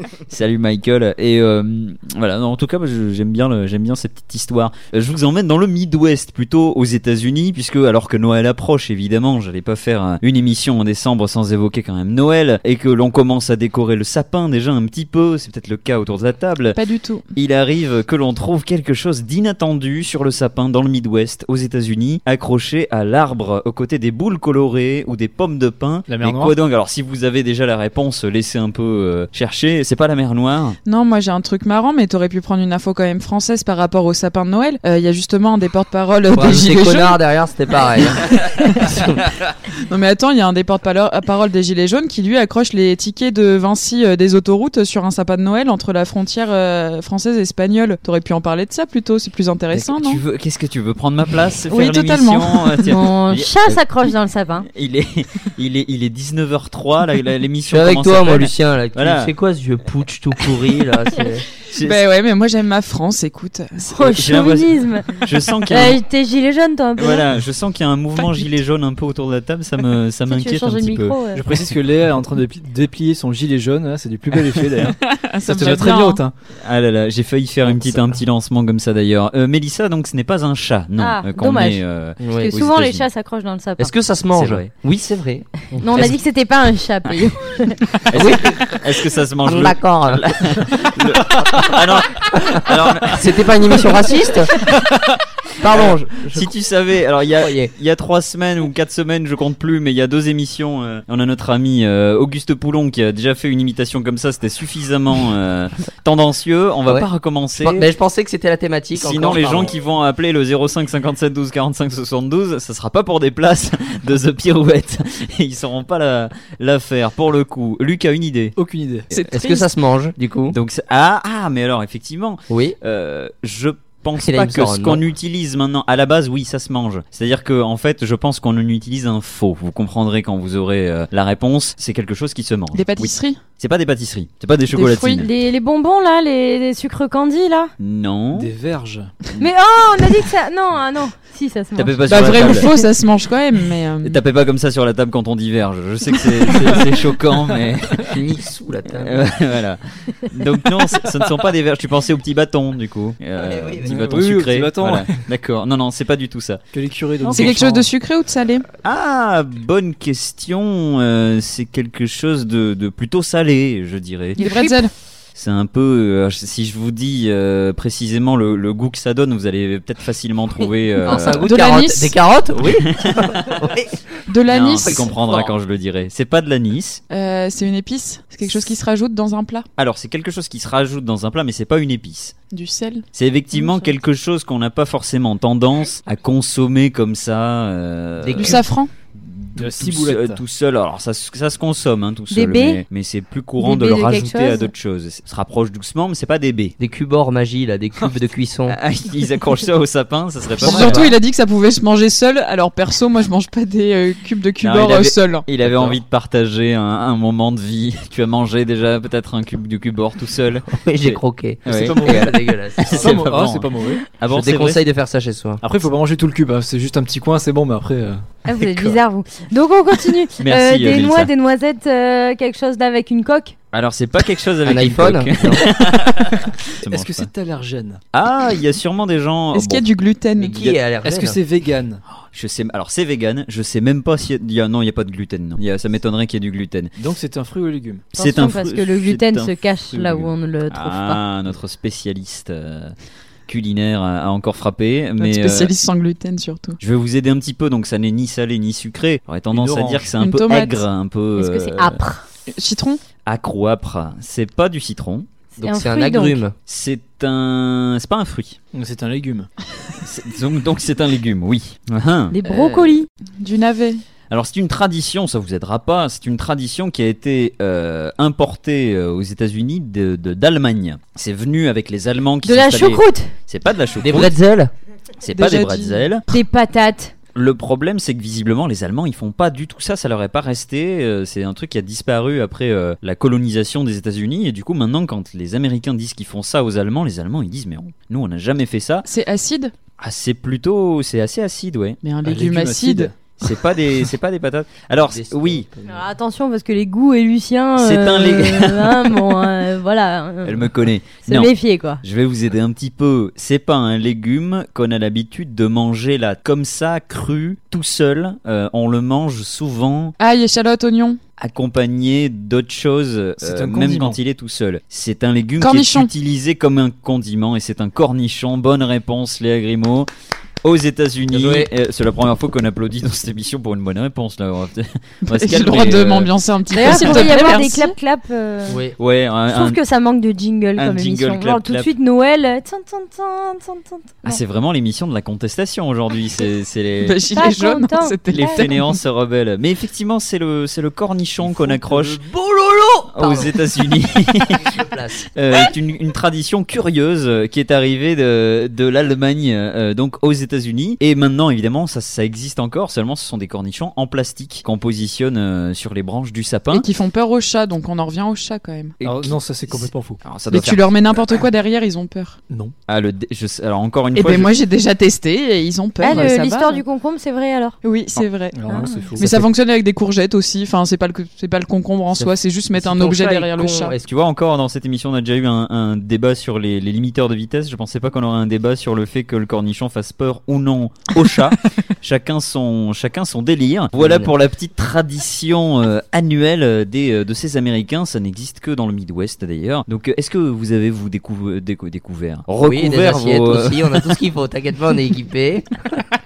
salut Michael. Et euh, voilà. non, en tout cas, moi, je- j'aime bien, le- j'aime bien cette petite histoire. Euh, Je vous emmène dans le Midwest, plutôt aux États-Unis, puisque alors que Noël approche, évidemment, j'allais pas faire euh, une émission en décembre sans évoquer quand même Noël et que l'on commence à décorer le sapin déjà un petit peu. C'est peut-être le cas autour de la table. Pas du tout. Il arrive que l'on trouve quelque chose d'inattendu sur le sapin dans le Midwest, aux États-Unis, accroché à l'arbre, aux côtés des boules colorées ou des pommes de pin. La mer Et Noire quoi donc Alors, si vous avez déjà la réponse, laissez un peu euh, chercher. C'est pas la mer Noire. Non, moi j'ai un truc marrant, mais t'aurais pu prendre une info quand même française par rapport au sapin de Noël. Euh, Il y a justement un des porte-parole Pour des ajouter Gilets connard jaunes. derrière, c'était pareil. Non, mais attends, il y a un des porte-parole des Gilets jaunes qui lui accroche les tickets de Vinci euh, des autoroutes sur un sapin de Noël entre la frontière euh, française et espagnole. T'aurais pu en parler de ça plutôt, c'est plus intéressant, non Tu veux- Qu'est-ce que tu veux prendre ma place Oui, faire totalement. l'émission, euh, tiens. Mon Il- chat s'accroche dans le sapin. Il est, il est, il est 19h03, la- la- l'émission. Je suis avec comment toi, s'appelle moi, Lucien, là. Voilà. C'est quoi ce vieux putsch tout pourri, là c'est- Ben ouais, mais moi j'aime ma France, écoute. Oh, j'ai l'impression- chauvinisme. Je sens qu'il y a un- Euh, T'es gilet jaune, toi, un peu. Voilà, je sens qu'il y a un mouvement gilet jaune un peu autour de la table, ça me, ça veux m'inquiète un changer le petit peu. micro, ouais. Je précise que Léa est en train de pli- déplier son gilet jaune, hein, c'est du plus bel effet d'ailleurs. Ça te me va va très bien bien, au hein. teint. Ah là là, j'ai failli faire une petite, un petit lancement comme ça d'ailleurs. Euh, Mélissa, donc ce n'est pas un chat, non. Ah, euh, qu'on dommage. est, euh, Parce que aux souvent les États-Unis. chats s'accrochent dans le sapin. Est-ce que ça se mange C'est vrai. Oui, c'est vrai. Non, on a dit que c'était pas un chat, Péo. Est-ce que, est-ce que ça se mange le- D'accord. le- Ah non. Alors, C'était pas une émission raciste Pardon, je- si tu savais, alors il y a, il y a trois semaines ou quatre semaines, je compte plus, mais il y a deux émissions. euh, on a notre ami euh, Auguste Poulon qui a déjà fait une imitation comme ça. C'était suffisamment euh, tendancieux. On va Ouais. pas recommencer. Je- Mais je pensais que c'était la thématique. Sinon, encore, les pardon. gens qui vont appeler le 05 57 12 45 72, ça sera pas pour des places de The Pirouette. Ils sauront pas la, la faire pour le coup. Luc a une idée. Aucune idée. C'est Est-ce triste. que ça se mange, du coup Donc c'est- ah, ah, mais alors effectivement. euh, Oui. je pense C'est la pas même que ce sorte, qu'on non utilise maintenant à la base oui ça se mange c'est à dire que en fait je pense qu'on en utilise un faux vous comprendrez quand vous aurez euh, la réponse c'est quelque chose qui se mange Des pâtisseries Oui. c'est pas des pâtisseries c'est pas des chocolatines Les, les bonbons, là, les, les sucres candy, là. non Des verges. Mais oh, on a dit que ça. Non, ah non. Si, ça se mange. Tapez pas Bah, sur la vrai ou table. faux, ça se mange quand même, mais. euh, Et tapez pas comme ça sur la table quand on diverge. Je sais que c'est- c'est c'est choquant, mais. Ni sous la table. Euh, voilà. Donc, non, ce ce ne sont pas des verges. Tu pensais aux petits bâtons, du coup. Euh, oui, petits oui. bâtons Oui, oui, aux sucrés. petits bâtons. Voilà. D'accord. Non, non, c'est pas du tout ça. Que les curés de hein. C'est quelque chose de sucré ou de salé Ah, bonne question. Euh, c'est quelque chose de, de plutôt salé, je dirais. Des pretzels C'est un peu, euh, si je vous dis euh, précisément le, le goût que ça donne, vous allez peut-être facilement trouver. euh, Alors, ça goûte De carottes. l'anis. Des carottes Oui. De Non, l'anis. tu comprendras quand je le dirai. C'est pas de l'anis. Euh, c'est une épice. C'est quelque chose qui se rajoute dans un plat. Alors, c'est quelque chose qui se rajoute dans un plat, mais c'est pas une épice. Du sel. C'est effectivement quelque chose qu'on n'a pas forcément tendance à consommer comme ça. euh, Du safran. tout seul- Tout seul, alors ça, se- ça se consomme hein, tout Des seul, baies mais, mais c'est plus courant de Des le baies de quelque rajouter à chose d'autres choses. Ça se rapproche doucement, mais c'est pas des baies. Des cubes magie, là, des cubes de cuisson. Ah, Ils accrochent ça au sapin, ça serait pas mal. Surtout, il a dit que ça pouvait se manger seul. Alors perso, moi, je mange pas des euh, cubes de Non, cubor il euh, avait- Ah, seul. Il avait envie de partager un, un moment de vie. Tu as mangé déjà peut-être un cube du cubord tout seul. Oui, j'ai Et- croqué. Ouais. C'est pas mauvais. Et- C'est dégueulasse. C'est pas mau- ah, c'est pas mauvais. Ah bon, Je c'est vrai déconseille de faire ça chez soi. Après, faut pas manger tout le cube, hein, c'est juste un petit coin, c'est bon, mais après. euh, Ah, vous êtes bizarre, vous. Donc, on continue. Merci, euh, des Mélissa. noix, des noisettes, euh, quelque chose avec une coque. Alors c'est pas quelque chose avec Un une iPhone coque. Non. Ça Est-ce mange que pas. c'est allergène Ah, il y a sûrement des gens. Est-ce qu'il y a bon, du gluten qui est allergène Est-ce que c'est vegan Je sais. Alors c'est vegan. Je sais même pas s'il y a- il y a. Non, il y a pas de gluten. Non. Il y a- ça m'étonnerait qu'il y ait du gluten. Donc c'est un fruit ou légume C'est un parce fruit- que le c'est gluten un se cache fruit. là où on ne le trouve Ah, notre spécialiste euh, culinaire a a encore frappé. Notre Mais euh, spécialiste sans gluten surtout. Je vais vous aider un petit peu, donc ça n'est ni salé ni sucré. J'aurais tendance à orange. dire que c'est un Une peu tomate. aigre, un peu. Est-ce que c'est euh, âpre Citron. Acre ou âpre. C'est pas du citron. Donc un c'est un fruit, donc. agrume. C'est un. C'est pas un fruit. C'est un légume. C'est- Donc donc c'est un légume, oui. Ah, Des euh, brocolis. Du navet. alors c'est une tradition, ça vous aidera pas, c'est une tradition qui a été euh, importée euh, aux États-Unis de- de- d'Allemagne. c'est venu avec les Allemands qui De la s'installaient- choucroute C'est pas de la choucroute. Des bretzels C'est pas Déjà des dit. bretzels. Des patates. Le problème, c'est que visiblement, les Allemands, ils font pas du tout ça. Ça leur est pas resté. Euh, c'est un truc qui a disparu après euh, la colonisation des États-Unis. Et du coup, maintenant, quand les Américains disent qu'ils font ça aux Allemands, les Allemands, ils disent mais on- nous, on n'a jamais fait ça. C'est acide. Ah, c'est plutôt, c'est assez acide, ouais. Ah, Mais un légume légume acide. acide. C'est pas des, c'est pas des patates. Alors c'est- oui, Alors, Ah, attention, parce que les goûts et Lucien. C'est euh, un lég- hein, bon, euh, voilà. elle me connaît. Se méfier, quoi. Je vais vous aider un petit peu. C'est pas un légume qu'on a l'habitude de manger là, comme ça, cru, tout seul. Euh, on le mange souvent Ail, échalote, oignon. accompagné d'autres choses, euh, C'est un même condiment. quand il est tout seul. C'est un légume Cornichon. qui est utilisé comme un condiment et c'est un cornichon. Bonne réponse, Léa Grimaud. Aux États-Unis, Bien joué. Euh, c'est la première fois qu'on applaudit dans cette émission pour une bonne réponse. Là, on va- on va se J'ai le calmer, droit de euh. m'ambiancer un petit peu. D'ailleurs, il s'il pourrait te y plaît, avoir des merci. clap-clap. euh, Oui. Ouais, un- Je trouve un- que ça manque de jingle un comme jingle émission. clap, Genre, tout de clap. suite, Noël. euh, tin, tin, tin, tin, tin, tin. Ah, c'est vraiment l'émission de la contestation aujourd'hui. C'est c'est les. Bah, gilet Pas jaune, content. c'était les le thème. fainéants se rebellent. Mais effectivement, c'est le, c'est le cornichon qu'on accroche Bololo aux États-Unis. place. Euh, est une, une tradition curieuse euh, qui est arrivée de, de l'Allemagne, euh, donc aux États-Unis. Et maintenant, évidemment, ça, ça existe encore. Seulement, ce sont des cornichons en plastique qu'on positionne euh, sur les branches du sapin. Et qui font peur aux chats, donc on en revient aux chats quand même. Et Alors, qui- non, ça c'est complètement fou. Alors, ça Mais doit tu faire- leur mets n'importe quoi derrière, ils ont peur. Non. Ah, le dé- je sais- Alors, encore une Et fois. ben je- moi j'ai déjà testé et ils ont peur. Ah, le- ça va. hein. L'histoire du concombre, c'est vrai alors Oui, c'est Ah. vrai. Alors, non, c'est faux. Ah. Mais ça, fait- fonctionne avec des courgettes aussi. Enfin, c'est pas le c'est pas le concombre en Ça soi, c'est juste mettre Si un ton objet chat est derrière le con, chat. est-ce Tu vois, encore dans cette émission, on a déjà eu un, un débat sur les, les limiteurs de vitesse. Je pensais pas qu'on aurait un débat sur le fait que le cornichon fasse peur ou non au chat. chacun, son, chacun son délire. Euh, Voilà pour la petite tradition euh, annuelle euh, des, euh, de ces Américains. Ça n'existe que dans le Midwest d'ailleurs. Donc, euh, est-ce que vous avez, vous, découv- décou- découvert Oui, des Recouvert assiettes vos- aussi, on a tout ce qu'il faut. T'inquiète pas, on est équipé.